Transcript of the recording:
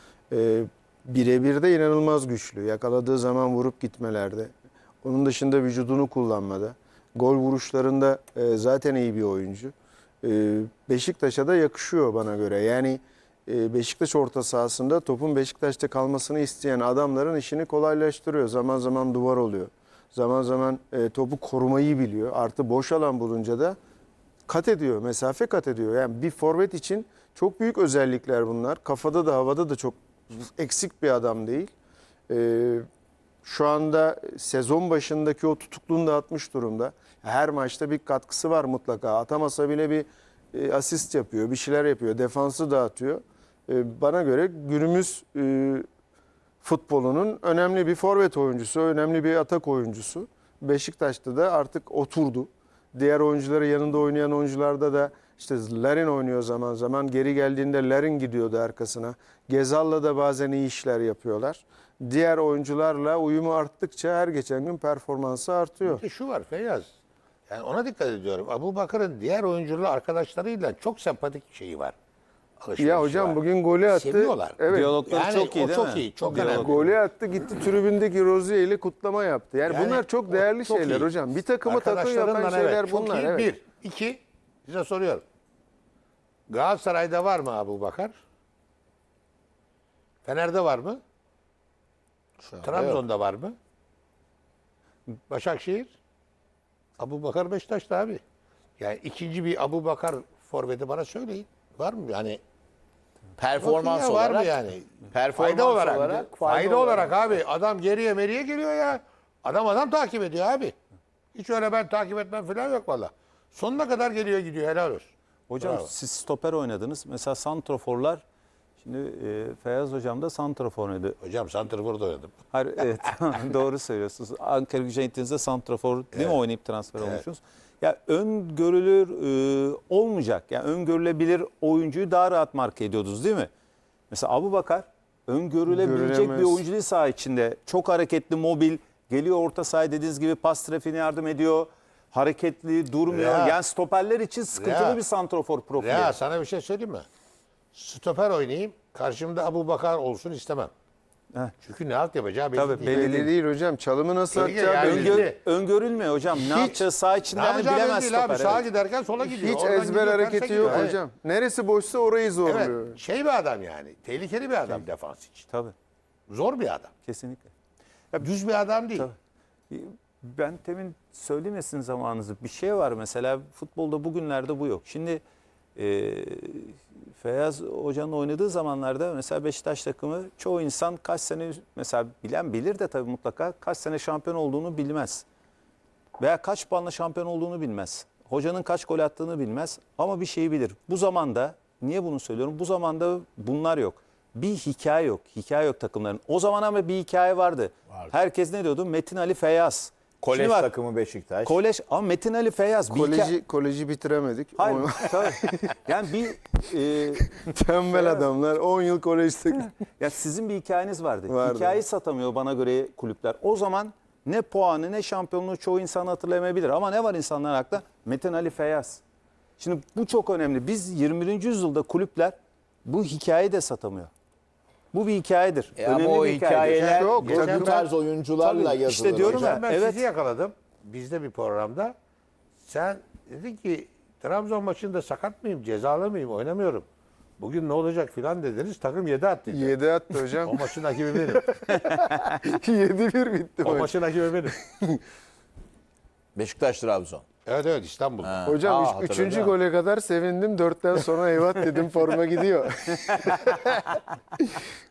Ee, Birebir de inanılmaz güçlü. Yakaladığı zaman vurup gitmelerde. Onun dışında vücudunu kullanmada. Gol vuruşlarında e, zaten iyi bir oyuncu. E, Beşiktaş'a da yakışıyor bana göre. Yani e, Beşiktaş orta sahasında topun Beşiktaş'ta kalmasını isteyen adamların işini kolaylaştırıyor. Zaman zaman duvar oluyor. Zaman zaman e, topu korumayı biliyor. Artı boş alan bulunca da kat ediyor, mesafe kat ediyor. Yani bir forvet için çok büyük özellikler bunlar. Kafada da havada da çok eksik bir adam değil. Ee, şu anda sezon başındaki o tutukluğunu da atmış durumda. Her maçta bir katkısı var mutlaka. Atamasa bile bir e, asist yapıyor, bir şeyler yapıyor. Defansı dağıtıyor. E, bana göre günümüz e, futbolunun önemli bir forvet oyuncusu, önemli bir atak oyuncusu. Beşiktaş'ta da artık oturdu. Diğer oyuncuları yanında oynayan oyuncularda da işte Larin oynuyor zaman zaman. Geri geldiğinde Larin gidiyordu arkasına. Gezal'la da bazen iyi işler yapıyorlar. Diğer oyuncularla uyumu arttıkça her geçen gün performansı artıyor. Bir şu var Feyyaz. Yani ona dikkat ediyorum. Abu Bakar'ın diğer oyuncularla arkadaşlarıyla çok sempatik şeyi var. Alışverişi Ya hocam var. bugün golü attı. Seviyorlar. Evet. Diyalogları Yani çok iyi o değil çok mi? iyi, çok Diyalog-. Golü attı gitti tribündeki Rozier ile kutlama yaptı. Yani, Yani bunlar çok o değerli çok şeyler iyi. hocam. Bir takımı takım yapan Arkadaşlarından şeyler evet, çok bunlar. iyi. Evet. Bir. İki. Size soruyorum. Galatasaray'da var mı Abu Bakar? Fener'de var mı? Trabzon'da var mı? Başakşehir? Abu Bakar Beşiktaş'ta abi. Yani ikinci bir Abu Bakar forveti bana söyleyin. Var mı? Yani Performans Bakın ya, var olarak mı yani? Performans fayda olarak. olarak, fayda, fayda olarak abi. Adam geriye meriye geliyor ya. Adam adam takip ediyor abi. Hiç öyle ben takip etmem falan yok valla. Sonuna kadar geliyor gidiyor helal olsun. Hocam Bravo. siz stoper oynadınız. Mesela santroforlar şimdi e, Feyyaz hocam da santrofor oynadı. Hocam Santrfor'da oynadım. Hayır, evet, tamam, doğru söylüyorsunuz. Ankara gücüne gittiğinizde santrafor değil mi oynayıp transfer olmuşsunuz? Ya öngörülür e, olmayacak. Yani öngörülebilir oyuncuyu daha rahat marka ediyordunuz değil mi? Mesela Abu Bakar öngörülebilecek bir oyuncu değil saha içinde. Çok hareketli, mobil. Geliyor orta sahaya dediğiniz gibi pas trafiğine yardım ediyor. Hareketli, durmuyor. Ya. Yani stoperler için sıkıntılı Ya. bir santrofor profili. Ya sana bir şey söyleyeyim mi? Stoper oynayayım. Karşımda Abu Bakar olsun istemem. Heh. Çünkü ne alt yapacağı belli Tabii, değil. belli Belli değil hocam. Çalımı nasıl Belli atacağı yani. belli. Öngör, öngörülmüyor hocam. Ne yapacağı Ne içinden yapacağı belli bilemez değil abi. stoper. Sağa evet. giderken sola gidiyor. Hiç Oradan ezber gidiyor, hareketi terse yok gidiyor. hocam. Neresi boşsa orayı zorluyor. Evet. Şey bir adam yani. Tehlikeli bir adam defans için. Tabii, Zor bir adam. kesinlikle. Düz bir adam değil. Ben temin söylemesin zamanınızı. Bir şey var mesela futbolda bugünlerde bu yok. Şimdi e, Feyyaz Hoca'nın oynadığı zamanlarda mesela Beşiktaş takımı çoğu insan kaç sene mesela bilen bilir de tabii mutlaka kaç sene şampiyon olduğunu bilmez. Veya kaç puanla şampiyon olduğunu bilmez. Hocanın kaç gol attığını bilmez ama bir şeyi bilir. Bu zamanda niye bunu söylüyorum? Bu zamanda bunlar yok. Bir hikaye yok. Hikaye yok takımların. O zaman ama bir hikaye vardı. Herkes ne diyordu? Metin Ali Feyyaz. Kolej bak, takımı Beşiktaş. Kolej ama Metin Ali Feyyaz. Bir hikaye- Koleji, koleji bitiremedik. Hayır, O- tabii. Yani bir e, Tembel adamlar 10 yıl kolejde. ya sizin bir hikayeniz vardı. Vardı. Hikayeyi satamıyor bana göre kulüpler. O zaman ne puanı ne şampiyonluğu çoğu insan hatırlayamayabilir. Ama ne var insanların aklında? Metin Ali Feyyaz. Şimdi bu çok önemli. Biz 21. yüzyılda kulüpler bu hikayeyi de satamıyor. Bu bir hikayedir. E ama önemli o bir hikayedir. hikayeler Yok, bu tabii. tarz oyuncularla Tabii, yazılır. işte diyorum hocam. ya. Ben Evet. sizi yakaladım. Bizde bir programda. Sen dedin ki Trabzon maçında sakat mıyım, cezalı mıyım, oynamıyorum. Bugün ne olacak filan dediniz. Takım 7 attı. 7 attı hocam. O maçın hakemi benim. 7-1 bitti o maç. maçın hakemi benim. Beşiktaş Trabzon. Evet evet İstanbul. Hocam Aa, üç- hatırladım. üçüncü gole kadar sevindim. Dörtten sonra eyvah dedim forma gidiyor.